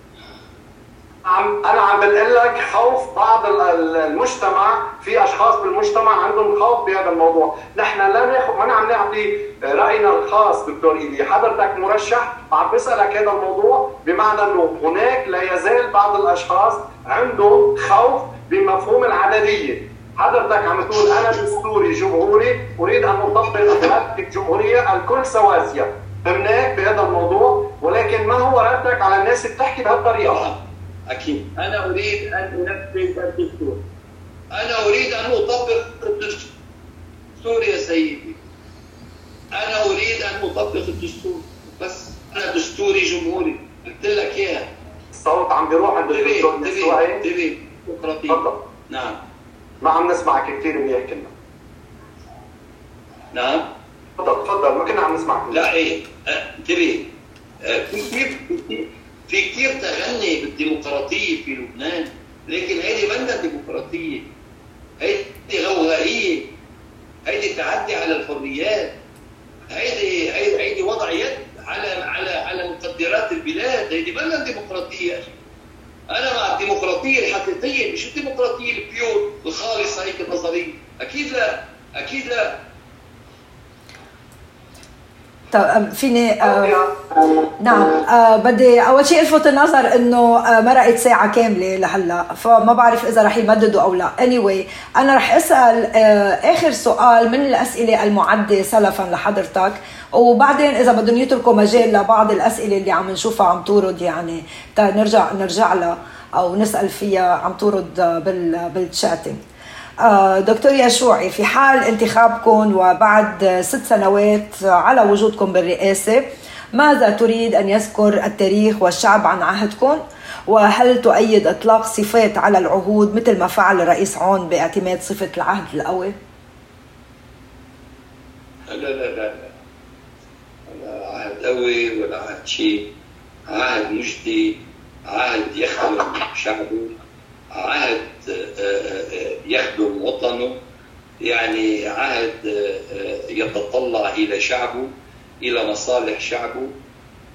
عم أنا عم بقول لك خوف بعض المجتمع في أشخاص بالمجتمع عندهم خوف بهذا الموضوع، نحن لا ناخذ ما عم نعطي رأينا الخاص دكتور ايدي، حضرتك مرشح عم بسألك هذا الموضوع بمعنى إنه هناك لا يزال بعض الأشخاص عندهم خوف بمفهوم العددية، حضرتك عم تقول أنا دستوري جمهوري أريد أن أطبق المبادئ الجمهوريه الكل سواسيه، فهمناك بهذا الموضوع ولكن ما هو ردك على الناس اللي بتحكي بهالطريقة؟ أكيد. أنا أريد أن أنفذ الدستور. أنا أريد أن أطبق الدستور يا سيدي. أنا أريد أن أطبق الدستور. بس أنا دستوري جمهوري. قلت لك اياها الصوت عم بيروح عند الدكتور نسوائي تفضل. نعم. ما عم نسمعك كثير منيح كنا نعم. تفضل تفضل. ما كنا عم نسمعك لا إيه. انتبه في كثير في كثير تغني بالديمقراطية في لبنان لكن هيدي منا ديمقراطية هيدي غوغائية هيدي تعدي على الحريات هيدي, هيدي وضع يد على على على مقدرات البلاد هيدي منا ديمقراطية أنا مع الديمقراطية الحقيقية مش الديمقراطية البيور الخالصة هيك النظرية. أكيد لا أكيد لا. طيب فيني آه نعم. آه بدي أول شيء الفت النظر إنه آه مرقت ساعة كاملة لهلأ فما بعرف إذا رح يمددوا أو لا. Anyway أنا رح أسأل آه آخر سؤال من الأسئلة المعدة سلفا لحضرتك وبعدين إذا بدهم يتركوا مجال لبعض الأسئلة اللي عم نشوفها عم تورد يعني. نرجع نرجع لها أو نسأل فيها عم تورد بال بالتشاتنج آه، دكتور يشوعي في حال انتخابكم وبعد ست سنوات على وجودكم بالرئاسة ماذا تريد أن يذكر التاريخ والشعب عن عهدكم؟ وهل تؤيد إطلاق صفات على العهود مثل ما فعل الرئيس عون باعتماد صفة العهد القوي؟ لا لا لا لا عهد قوي ولا عهد شيء. عهد مجدي عهد يخدم شعبه. عهد آه، آه، يخدم وطنه يعني عهد آه، يتطلع إلى شعبه إلى مصالح شعبه.